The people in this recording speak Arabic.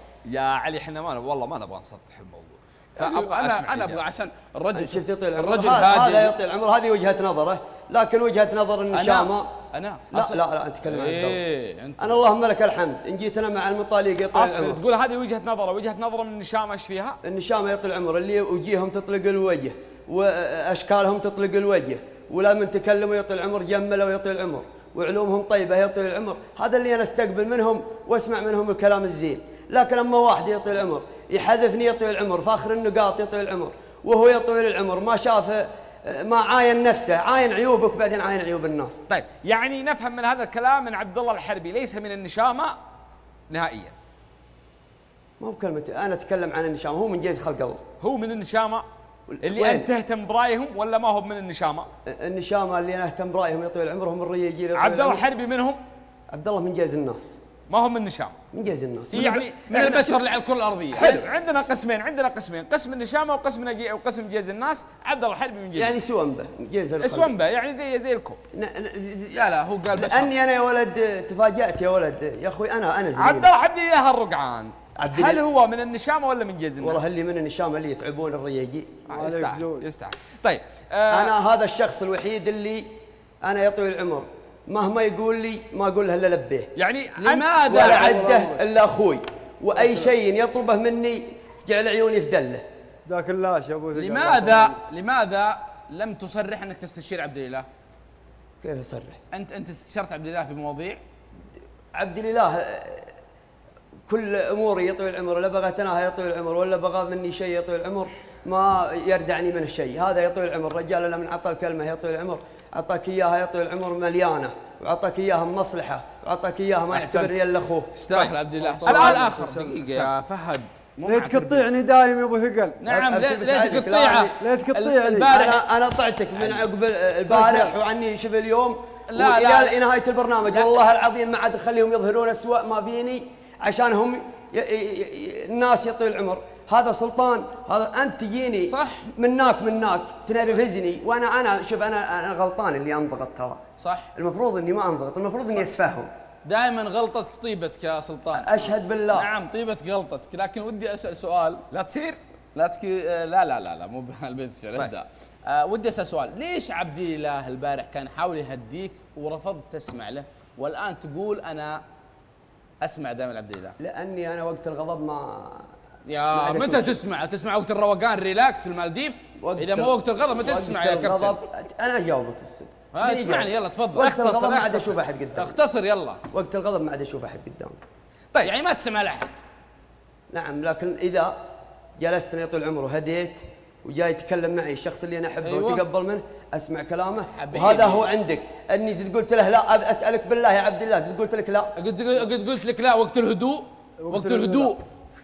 يا علي إحنا ما والله ما نبغى نسطح الموضوع. فابغى أنا أسمع أنا. أبغى عشان الرجل شفت يطيل العمر الرجل هذا يطيل العمر. هذه وجهة نظره. لكن وجهة نظر النشامه أنا لا لا لا أنت تكلم عن إيه، الدور. أنت- أنا اللهم لك الحمد. إن جيت أنا مع المطاليق يطيل اصبر العمر. تقول هذه وجهة نظره. وجهة نظره من النشامة إيش فيها؟ النشامة يطيل العمر. اللي وجيههم تطلق الوجه وأشكالهم تطلق الوجه ولما تكلموا يطيل العمر جملوا يطيل العمر وعلومهم طيبة يطيل العمر. هذا اللي أنا أستقبل منهم وأسمع منهم الكلام الزين. لكن أما واحد يطيل العمر يحذفني يطيل العمر فاخر النقاط يطيل العمر وهو يطول العمر ما شاف ما عاين نفسه عاين عيوبك بعدين عاين عيوب الناس طيب يعني نفهم من هذا الكلام من عبد الله الحربي ليس من النشامة نهائيا ما هو كلمة أنا أتكلم عن النشامة هو من جيز خلق الله هو من النشامة اللي وين؟ أنت تهتم برأيهم ولا ما هو من النشامة؟ النشامة اللي أنا أهتم برأيهم يطول العمر هم الرجال عبد الله. الحربي منهم؟ عبد الله من جيز الناس ما هو من النشامه من جيز الناس. يعني من البشر على الكره الأرضية. حلو. عندنا قسمين عندنا قسمين قسم النشامه وقسم نجي وقسم جيز الناس. عبد الله الحربي من جيز يعني من جيز. سومبه يعني زي زي الكوب. لا لا هو قال بشر لأني أنا يا ولد تفاجأت يا ولد. يا أنا أنا زميلك. عبد الله عبد الاله الرقعان هل هو من النشامة ولا من جيز الناس؟ والله اللي من النشامة اللي يتعبون الرياجي. آه، يستاهل يستاهل. طيب آه أنا هذا الشخص الوحيد اللي أنا يطول العمر. مهما يقول لي ما أقول له إلا لبيه يعني لماذا ولا عده إلا أخوي؟ وأي شيء يطلبه مني جعل عيوني في دله. ذاك اللاش يا أبو. لماذا لماذا لم تصرح إنك تستشير عبد الإله؟ كيف أصرح؟ انت أنت استشرت عبد الإله في مواضيع؟ عبد الإله كل أموري يطول العمر لا بغيت أنا يطول العمر ولا بغى مني شيء يطول العمر ما يردعني من الشيء. هذا يطول العمر. رجال لما عطى الكلمة يطول العمر. أعطاك إياها يطول العمر مليانة وعطاك إياها مصلحة وعطاك إياها ما يحسب الريال لاخوه استاهل عبد الله. الآن السؤال الآخر دقيقة يا فهد. معك تقطعني دايم يا أبو ثقل نعم بساعدك. تقطيعه. لا، ليه تقطعني أنا أنا طعتك من عقب البارح وعني شوف اليوم. لا، لا. نهاية البرنامج. لا. والله العظيم ما عاد أخليهم يظهرون اسوء ما فيني عشان هم. الناس يطول العمر. هذا سلطان هذا أنت تجيني صح. مناك مناك تنرفزني وأنا أنا شوف أنا أنا غلطان اللي أنضغط ترى. صح. المفروض إني ما أنضغط المفروض إني أسفههم. دائما غلطتك طيبتك يا سلطان. أشهد بالله. نعم طيبتك غلطتك. لكن ودي أسأل سؤال. لا تصير؟ لا تكي لا لا لا لا مو بهالبيت الشعر ابدا آه ودي أسأل سؤال. ليش عبد الاله البارح كان يحاول يهديك ورفضت تسمع له والآن تقول أنا أسمع دائما عبد الاله لأني أنا وقت الغضب ما يا متى. تسمع؟ تسمع وقت الروقان ريلاكس في المالديف؟ وقت إذا مو وقت الغضب متى وقت تسمع يا كابتن. أنا أجاوبك تبيني اسمعني؟ يلا تفضل. وقت الغضب ما عاد. أشوف أحد قدامي. اختصر يلا. وقت الغضب ما عاد أشوف أحد قدامي. طيب يعني ما تسمع لأحد. نعم لكن إذا جلست أنا طول عمره هديت وجاي يتكلم معي الشخص اللي أنا أحبه أيوة. وتقبل منه أسمع كلامه. حبيبي. وهذا هو عندك. إني جيت قلت له لا أسألك بالله يا عبد الله. جيت قلت لك لا. قلت قلت قلت لك لا وقت الهدوء. وقت الهدوء.